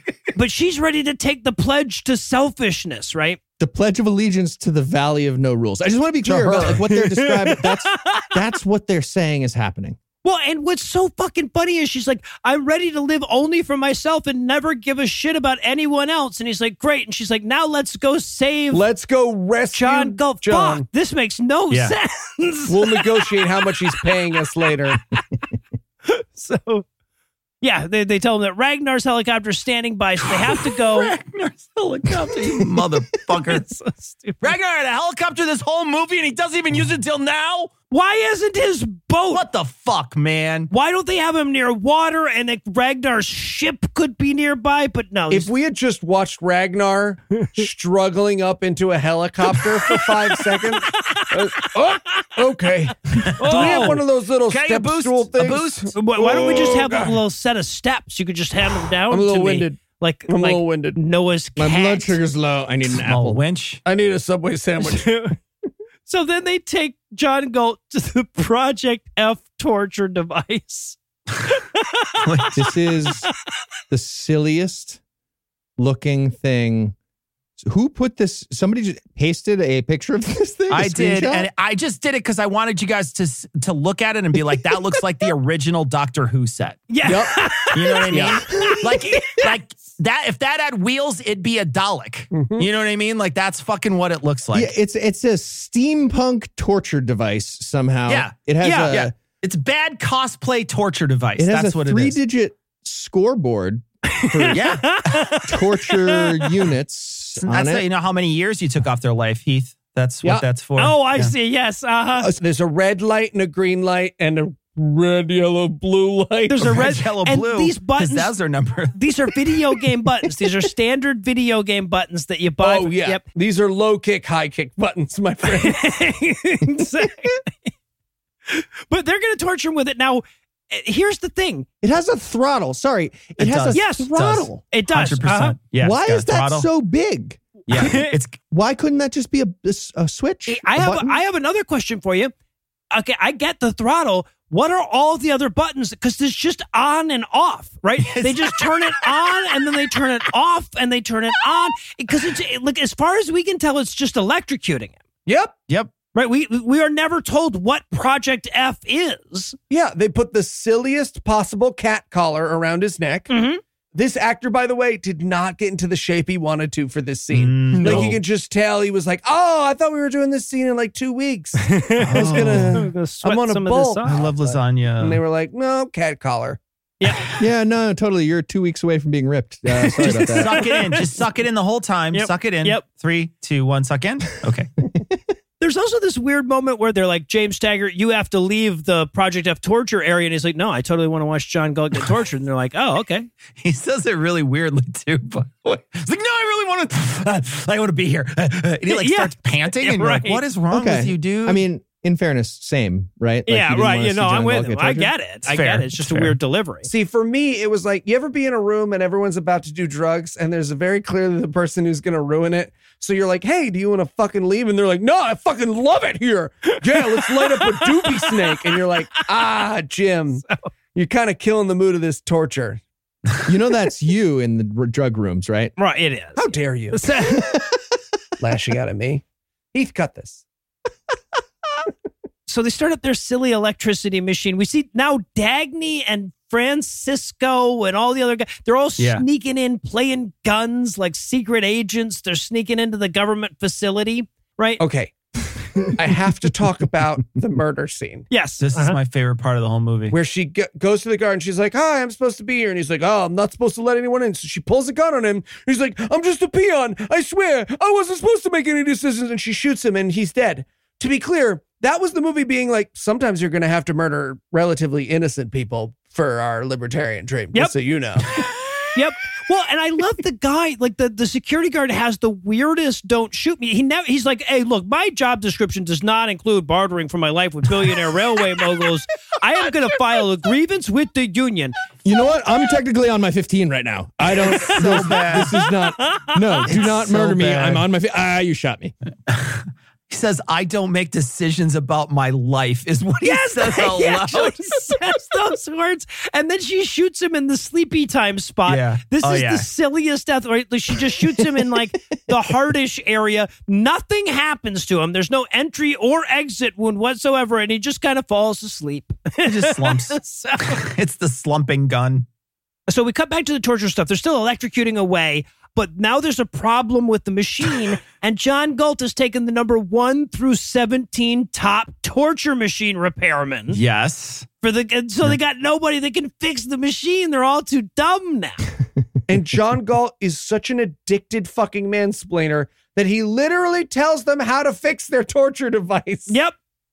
but she's ready to take the pledge to selfishness, right? the Pledge of Allegiance to the Valley of No Rules. I just want to be clear about like what they're describing. That's that's what they're saying is happening. Well, and what's so fucking funny is she's like, I'm ready to live only for myself and never give a shit about anyone else. And he's like, great. And she's like, now let's go save Let's go rescue John Gulf. John. Fuck, this makes no Yeah. sense. We'll negotiate how much he's paying us later. so, yeah, they, they tell him that Ragnar's helicopter is standing by, so they have to go. Ragnar's helicopter, you motherfucker. so stupid. Ragnar had a helicopter this whole movie and he doesn't even use it till now? Why isn't his boat? What the fuck, man? Why don't they have him near water and that Ragnar's ship could be nearby? But no, If we had just watched Ragnar struggling up into a helicopter for five seconds, uh, oh, okay. Do we have one of those little Can I get a step boost? stool A things? boost? Why, why don't we just have Oh, a little set of steps? You could just hand them down. I'm a little to me, winded. Like I'm a like little winded. Noah's cat. low. I need an Small winch. I need a Subway sandwich. Uh, So then they take John Galt to the Project F torture device. This is the silliest looking thing. So who put this? Somebody just pasted a picture of this thing. a I did, screenshot? and I just did it because I wanted you guys to s- to look at it and be like, "That looks like the original Doctor Who set." Yeah. You know what I mean? Like, like that. If that had wheels, it'd be a Dalek. You know what I mean? Like that's fucking what it looks like. Mm-hmm. yeah, it's it's a steampunk torture device somehow. Yeah. it has yeah, a yeah. It's bad cosplay torture device. it has That's a what three it is. digit scoreboard for yeah. torture units on That's how it. you know how many years you took off their life, Heath. That's Yeah. what that's for. Oh, I see. Yes. Uh-huh. Uh, so there's a red light and a green light and a red, yellow, blue light. There's a red, yellow, and blue. These 'cause buttons. that's their number. these are video game buttons. These are standard video game buttons that you buy. oh yeah. Yep. These are low kick, high kick buttons, my friend. exactly. But they're going to torture him with it. Now, eh, here's the thing. It has a throttle. Sorry, it, It has does. a Yes, it does. throttle. It does. 100%. uh-huh. Yeah, it's Why got a is that throttle. so big? Yeah, it's Why couldn't that just be a, a s- a switch? I a have button? I have another question for you. Okay, I get the throttle. What are all the other buttons? Because it's just on and off, right? They just turn it on and then they turn it off and they turn it on because it's it- look as far as we can tell, it's just electrocuting him, yep. yep. right? We we are never told what Project F is. Yeah, they put the silliest possible cat collar around his neck. Mhm. This actor, by the way, did not get into the shape he wanted to for this scene. Mm, like no. you could just tell he was like, "Oh, I thought we were doing this scene in like two weeks. I was gonna." Hmm. I'm on a bolt. I love lasagna. And they were like, "No, cat collar." Yeah, no, totally. You're two weeks away from being ripped. Uh, sorry about that. suck it in. Just suck it in the whole time. Yep. Suck it in. Yep. Three, two, one. Suck in. Okay. There's also this weird moment where they're like, James Taggart, you have to leave the Project F torture area. And he's like, no, I totally want to watch John Gull get tortured. And they're like, oh, okay. He says it really weirdly too. But he's like, no, I really want to. I want to be here. Uh, uh, and he like Yeah. starts panting. and Yeah, you're like, right. what is wrong Okay. with you, dude? I mean, in fairness, same, right? Like, yeah, didn't right. wanna You see know, John I'm with Galt him. get I tortured? get it. I fair. get it. It's just It's a fair. weird delivery. See, for me, it was like you ever be in a room and everyone's about to do drugs, and there's a very clearly the person who's gonna ruin it. So you're like, "Hey, do you want to fucking leave?" And they're like, "No, I fucking love it here. Yeah, let's light up a doopy snake." And you're like, "Ah, Jim, you're kind of killing the mood of this torture. You know, that's you in the r- drug rooms, right? Right, it is. How dare you lashing out at me, Heath? Cut this." so they start up their silly electricity machine. We see now Dagny and Francisco and all the other guys. They're all Yeah. sneaking in, playing guns like secret agents. They're sneaking into the government facility, right? Okay, I have to talk about the murder scene. Yes. this is Uh-huh. my favorite part of the whole movie. where she go- goes to the guard and she's like, "Hi, I'm supposed to be here," and he's like, "Oh, I'm not supposed to let anyone in." So she pulls a gun on him. He's like, "I'm just a peon. I swear, I wasn't supposed to make any decisions." And she shoots him, and he's dead. To be clear, that was the movie being like, sometimes you're going to have to murder relatively innocent people for our libertarian dream. Yep. Just so you know. Yep. Well, and I love the guy. Like the, the security guard has the weirdest "don't shoot me." He never. He's like, "Hey, look, my job description does not include bartering for my life with billionaire railway moguls. I am going to file a grievance with the union." You know what? I'm technically on my 15 right now. I don't. this, this is not. No, do not so murder me. bad. I'm on my. fi- Ah, you shot me. He says, I don't make decisions about my life, is what he says out he loud. actually says those words, and then she shoots him in the sleepy time spot. Yeah. This Oh, is yeah. the silliest death. Right? Like, she just shoots him in like the heartish area. Nothing happens to him. There's no entry or exit wound whatsoever, and he just kind of falls asleep. He just slumps. so, it's the slumping gun. so we cut back to the torture stuff. They're still electrocuting away, but now there's a problem with the machine, and John Galt has taken the number one through seventeen top torture machine repairman Yes. for the. And so they got nobody that can fix the machine. They're all too dumb now. and John Galt is such an addicted fucking mansplainer that he literally tells them how to fix their torture device. yep,